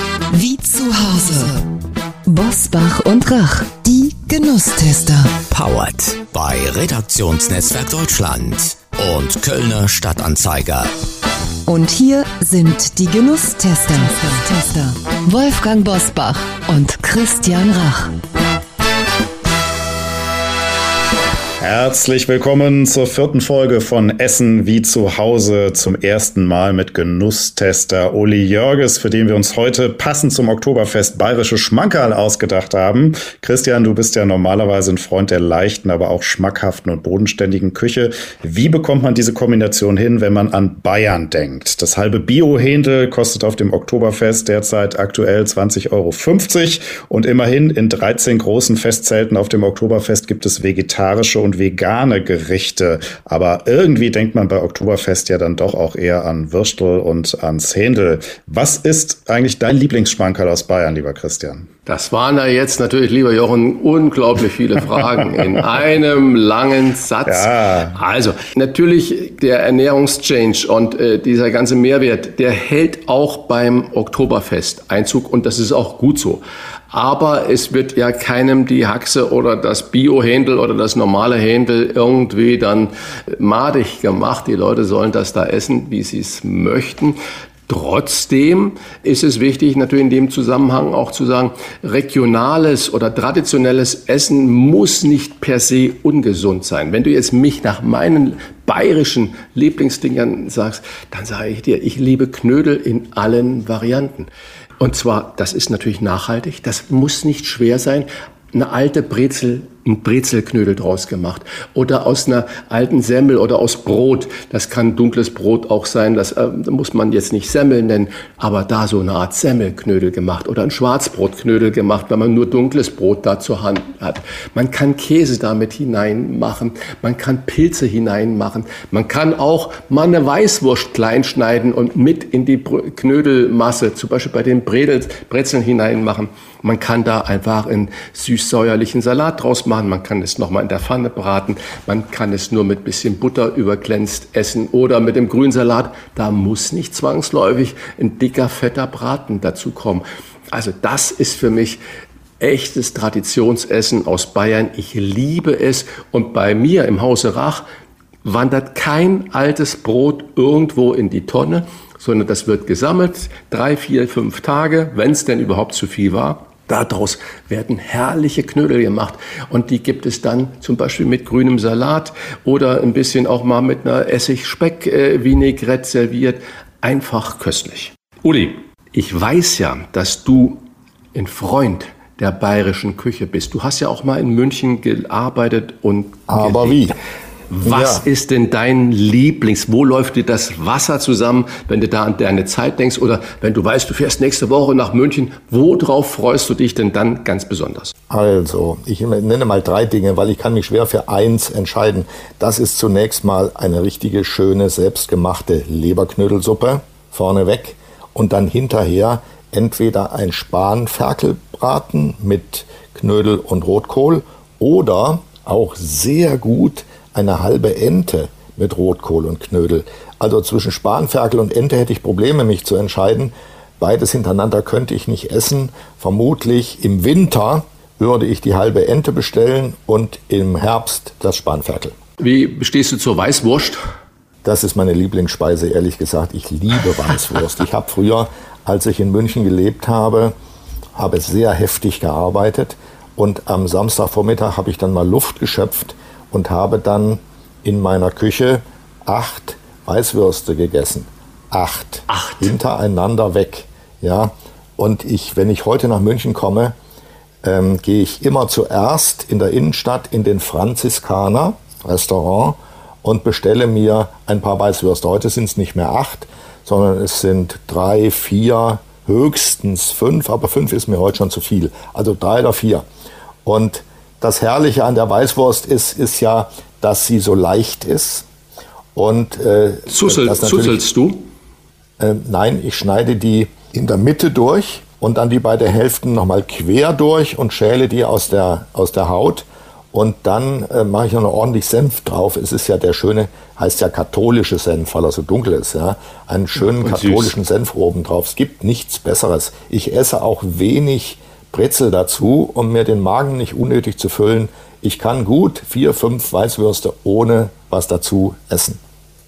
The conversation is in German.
Wie zu Hause. Bosbach und Rach, die Genusstester. Powered bei Redaktionsnetzwerk Deutschland und Kölner Stadtanzeiger. Und hier sind die Genusstester. Wolfgang Bosbach und Christian Rach. Herzlich willkommen zur vierten Folge von Essen wie zu Hause zum ersten Mal mit Genusstester Uli Jörges, für den wir uns heute passend zum Oktoberfest bayerische Schmankerl ausgedacht haben. Christian, du bist ja normalerweise ein Freund der leichten, aber auch schmackhaften und bodenständigen Küche. Wie bekommt man diese Kombination hin, wenn man an Bayern denkt? Das halbe Bio-Händel kostet auf dem Oktoberfest derzeit aktuell 20,50 Euro und immerhin in 13 großen Festzelten auf dem Oktoberfest gibt es vegetarische und vegane Gerichte. Aber irgendwie denkt man bei Oktoberfest ja dann doch auch eher an Würstel und ans Händel. Was ist eigentlich dein Lieblingsschmankerl aus Bayern, lieber Christian? Das waren ja jetzt natürlich, lieber Jochen, unglaublich viele Fragen in einem langen Satz. Ja. Also natürlich der Ernährungschange und äh, dieser ganze Mehrwert, der hält auch beim Oktoberfest Einzug und das ist auch gut so. Aber es wird ja keinem die Haxe oder das Bio-Händel oder das normale Händel irgendwie dann madig gemacht. Die Leute sollen das da essen, wie sie es möchten. Trotzdem ist es wichtig, natürlich in dem Zusammenhang auch zu sagen, regionales oder traditionelles Essen muss nicht per se ungesund sein. Wenn du jetzt mich nach meinen bayerischen Lieblingsdingern sagst, dann sage ich dir, ich liebe Knödel in allen Varianten. Und zwar, das ist natürlich nachhaltig, das muss nicht schwer sein. Eine alte Brezel ein Brezelknödel draus gemacht. Oder aus einer alten Semmel oder aus Brot. Das kann dunkles Brot auch sein. Das äh, muss man jetzt nicht Semmel nennen. Aber da so eine Art Semmelknödel gemacht. Oder ein Schwarzbrotknödel gemacht, wenn man nur dunkles Brot da zur Hand hat. Man kann Käse damit hineinmachen. Man kann Pilze hineinmachen. Man kann auch mal eine Weißwurst klein schneiden und mit in die Knödelmasse, zum Beispiel bei den Brezeln hineinmachen. Man kann da einfach einen süß-säuerlichen Salat draus machen machen. Man kann es nochmal in der Pfanne braten. Man kann es nur mit bisschen Butter überglänzt essen oder mit dem Grünsalat. Da muss nicht zwangsläufig ein dicker, fetter Braten dazu kommen. Also das ist für mich echtes Traditionsessen aus Bayern. Ich liebe es. Und bei mir im Hause Rach wandert kein altes Brot irgendwo in die Tonne, sondern das wird gesammelt, drei, vier, fünf Tage, wenn es denn überhaupt zu viel war. Daraus werden herrliche Knödel gemacht und die gibt es dann zum Beispiel mit grünem Salat oder ein bisschen auch mal mit einer Essig-Speck-Vinaigrette serviert. Einfach köstlich. Uli, ich weiß ja, dass du ein Freund der bayerischen Küche bist. Du hast ja auch mal in München gearbeitet und Aber gelebt. wie? Was ja. ist denn dein Lieblings? Wo läuft dir das Wasser zusammen, wenn du da an deine Zeit denkst? Oder wenn du weißt, du fährst nächste Woche nach München, worauf freust du dich denn dann ganz besonders? Also, ich nenne mal drei Dinge, weil ich kann mich schwer für eins entscheiden. Das ist zunächst mal eine richtige, schöne, selbstgemachte Leberknödelsuppe vorneweg und dann hinterher entweder ein Spanferkelbraten mit Knödel und Rotkohl oder auch sehr gut eine halbe Ente mit Rotkohl und Knödel. Also zwischen Spanferkel und Ente hätte ich Probleme, mich zu entscheiden. Beides hintereinander könnte ich nicht essen. Vermutlich im Winter würde ich die halbe Ente bestellen und im Herbst das Spanferkel. Wie stehst du zur Weißwurst? Das ist meine Lieblingsspeise, ehrlich gesagt. Ich liebe Weißwurst. Ich habe früher, als ich in München gelebt habe, habe sehr heftig gearbeitet und am Samstagvormittag habe ich dann mal Luft geschöpft und habe dann in meiner Küche acht Weißwürste gegessen. Acht. Acht. Hintereinander weg. Ja. Und ich, wenn ich heute nach München komme, ähm, gehe ich immer zuerst in der Innenstadt in den Franziskaner Restaurant und bestelle mir ein paar Weißwürste. Heute sind es nicht mehr acht, sondern es sind drei, vier, höchstens fünf, aber fünf ist mir heute schon zu viel. Also drei oder vier. Und das Herrliche an der Weißwurst ist, ist ja, dass sie so leicht ist. Und äh, Zussel, zuselst du? Äh, nein, ich schneide die in der Mitte durch und dann die beiden Hälften nochmal quer durch und schäle die aus der, aus der Haut. Und dann äh, mache ich noch ordentlich Senf drauf. Es ist ja der schöne, heißt ja katholische Senf, weil er so dunkel ist. Ja? Einen schönen Und katholischen süß. Senf oben drauf. Es gibt nichts Besseres. Ich esse auch wenig Brezel dazu, um mir den Magen nicht unnötig zu füllen. Ich kann gut vier, fünf Weißwürste ohne was dazu essen.